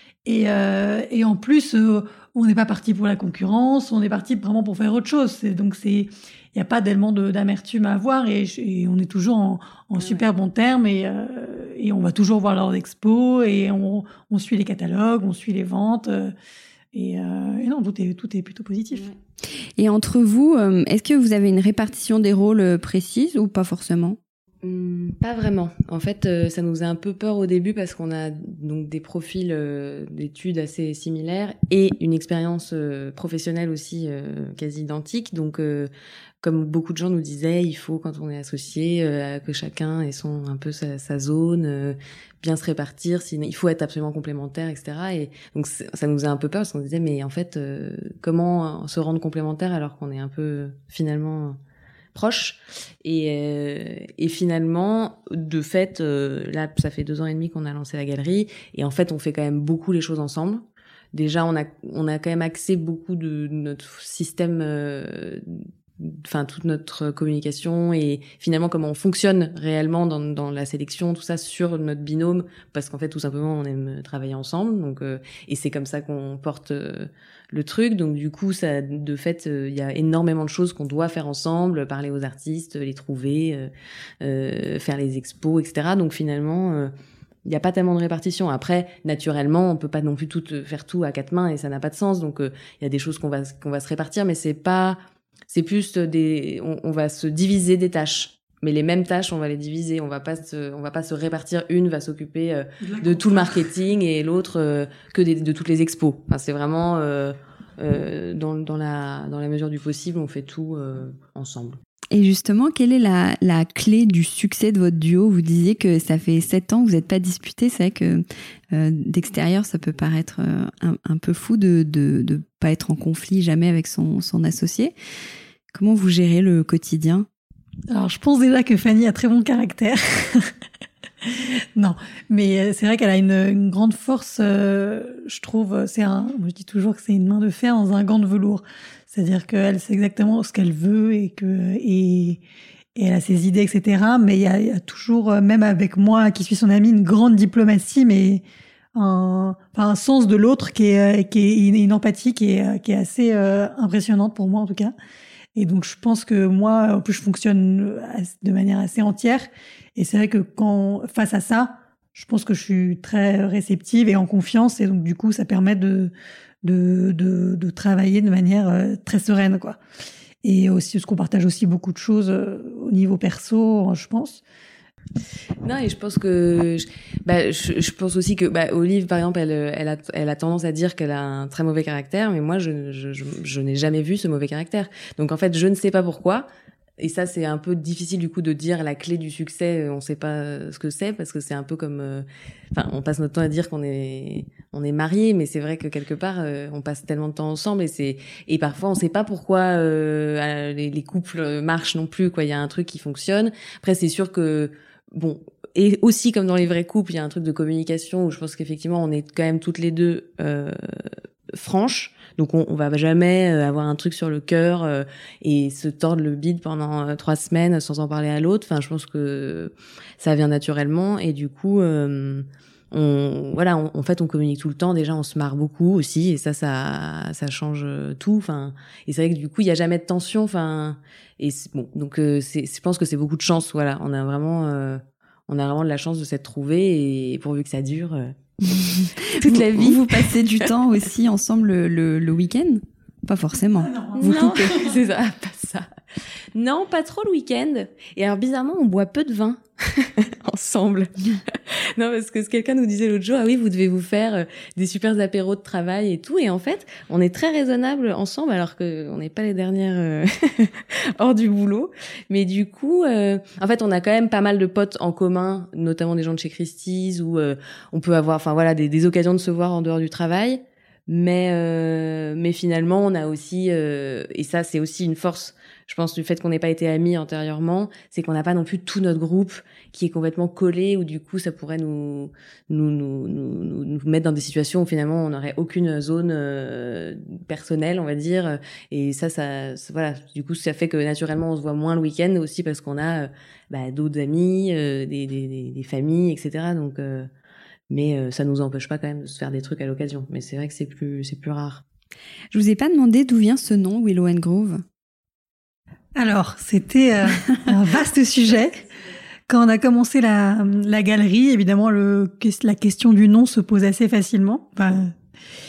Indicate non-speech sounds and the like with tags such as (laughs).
Et, et en plus, on n'est pas parti pour la concurrence, on est parti vraiment pour faire autre chose. Donc, c'est il n'y a pas tellement d'amertume à avoir et, on est toujours en, en super bon terme et, euh, et, on va toujours voir leurs expos et on, on, suit les catalogues, on suit les ventes euh, et, euh, et, non, tout est, tout est plutôt positif. Et entre vous, est-ce que vous avez une répartition des rôles précise ou pas forcément? Pas vraiment. En fait, euh, ça nous faisait un peu peur au début parce qu'on a donc des profils euh, d'études assez similaires et une expérience euh, professionnelle aussi quasi identique. Donc, comme beaucoup de gens nous disaient, il faut quand on est associé que chacun ait son un peu sa, sa zone, bien se répartir. Sinon, il faut être absolument complémentaire, etc. Et donc, ça nous a un peu peur parce qu'on disait, mais en fait, comment se rendre complémentaire alors qu'on est un peu finalement proche. Et, euh, et finalement, de fait, euh, là, ça fait deux ans et demi qu'on a lancé la galerie, et en fait, on fait quand même beaucoup les choses ensemble. Déjà, on a, on a quand même axé beaucoup de notre système euh, enfin toute notre communication et finalement comment on fonctionne réellement dans, dans la sélection tout ça sur notre binôme parce qu'en fait tout simplement on aime travailler ensemble donc euh, et c'est comme ça qu'on porte euh, le truc donc du coup ça de fait euh, il y a énormément de choses qu'on doit faire ensemble parler aux artistes les trouver faire les expos etc donc finalement il n'y a pas tellement de répartition. Après, naturellement, on peut pas non plus tout faire tout à quatre mains et ça n'a pas de sens. Donc, il y a des choses qu'on va qu'on va se répartir, mais c'est pas c'est plus des, on, va se diviser des tâches. Mais les mêmes tâches, on va les diviser. On va pas se, on va pas se répartir. Une va s'occuper euh, de tout le marketing et l'autre euh, que de toutes les expos. Enfin, c'est vraiment euh, dans, dans la dans la mesure du possible, on fait tout ensemble. Et justement, quelle est la, clé du succès de votre duo? Vous disiez que ça fait sept ans que vous n'êtes pas disputé. C'est vrai que euh, d'extérieur, ça peut paraître euh, un, peu fou de ne pas être en conflit jamais avec son, associé. Comment vous gérez le quotidien? Alors, je pense déjà que Fanny a très bon caractère. (laughs) non, mais euh, c'est vrai qu'elle a une, grande force. je trouve, c'est un. Je dis toujours que c'est une main de fer dans un gant de velours. C'est-à-dire qu'elle sait exactement ce qu'elle veut et que et, elle a ses idées, etc. Mais il y a, toujours, euh, même avec moi qui suis son amie, une grande diplomatie, mais un, enfin, un sens de l'autre qui est, euh, qui est une, empathie qui est, qui est assez euh, impressionnante pour moi en tout cas. Et donc je pense que moi, en plus, je fonctionne de manière assez entière. Et c'est vrai que quand face à ça, je pense que je suis très réceptive et en confiance. Et donc du coup, ça permet de de, de, de travailler de manière euh, très sereine, quoi. Et aussi, parce qu'on partage aussi beaucoup de choses euh, au niveau perso, je pense. Non, et je pense que, bah, je, je, pense aussi que, bah, Olive, par exemple, elle, elle, a, elle a tendance à dire qu'elle a un très mauvais caractère, mais moi, je, je, je n'ai jamais vu ce mauvais caractère. Donc, en fait, je ne sais pas pourquoi, et ça, c'est un peu difficile du coup de dire la clé du succès. Euh, on ne sait pas ce que c'est parce que c'est un peu comme, euh, enfin, on passe notre temps à dire qu'on est, on est marié, mais c'est vrai que quelque part, euh, on passe tellement de temps ensemble et c'est, et parfois, on ne sait pas pourquoi les, les, couples marchent non plus. Quoi, il y a un truc qui fonctionne. Après, c'est sûr que, bon, et aussi comme dans les vrais couples, il y a un truc de communication où je pense qu'effectivement, on est quand même toutes les deux franches. Donc on, on va jamais euh, avoir un truc sur le cœur euh, et se tordre le bide pendant euh, trois semaines sans en parler à l'autre. Enfin, je pense que ça vient naturellement et du coup. on, voilà, en fait, on communique tout le temps. Déjà, on se marre beaucoup aussi, et ça, ça, ça change tout. Enfin, et c'est vrai que du coup, il y a jamais de tension. Enfin, et bon, donc, je pense que c'est beaucoup de chance. Voilà, on a vraiment, on a vraiment de la chance de s'être trouvé, et pourvu que ça dure, (laughs) Toute la vie. Vous passez du temps aussi ensemble le, le, week-end? Pas forcément. Ah vous non, (laughs) c'est ça, pas ça. Non, pas trop le week-end. Et alors bizarrement, on boit peu de vin (laughs) ensemble. (laughs) non, parce que quelqu'un nous disait l'autre jour, ah oui, vous devez vous faire euh, des super apéros de travail et tout. Et en fait, on est très raisonnable ensemble, alors que on n'est pas les dernières euh, (laughs) hors du boulot. Mais du coup, euh, en fait, on a quand même pas mal de potes en commun, notamment des gens de chez Christie's, où on peut avoir, enfin voilà, des, des, occasions de se voir en dehors du travail. Mais mais finalement, on a aussi, et ça, c'est aussi une force je pense du fait qu'on n'ait pas été amis antérieurement, c'est qu'on n'a pas non plus tout notre groupe qui est complètement collé ou du coup ça pourrait nous nous, nous, nous, nous mettre dans des situations où finalement on n'aurait aucune zone euh, personnelle, on va dire. Et ça, ça, voilà, du coup ça fait que naturellement on se voit moins le week-end aussi parce qu'on a euh, bah, d'autres amis, euh, des, des, des, familles, etc. Donc, mais ça nous empêche pas quand même de se faire des trucs à l'occasion. Mais c'est vrai que c'est plus c'est plus rare. Je vous ai pas demandé d'où vient ce nom Willow and Grove. Alors, c'était euh, un vaste sujet. Quand on a commencé la, la galerie, évidemment, le, la question du nom se pose assez facilement.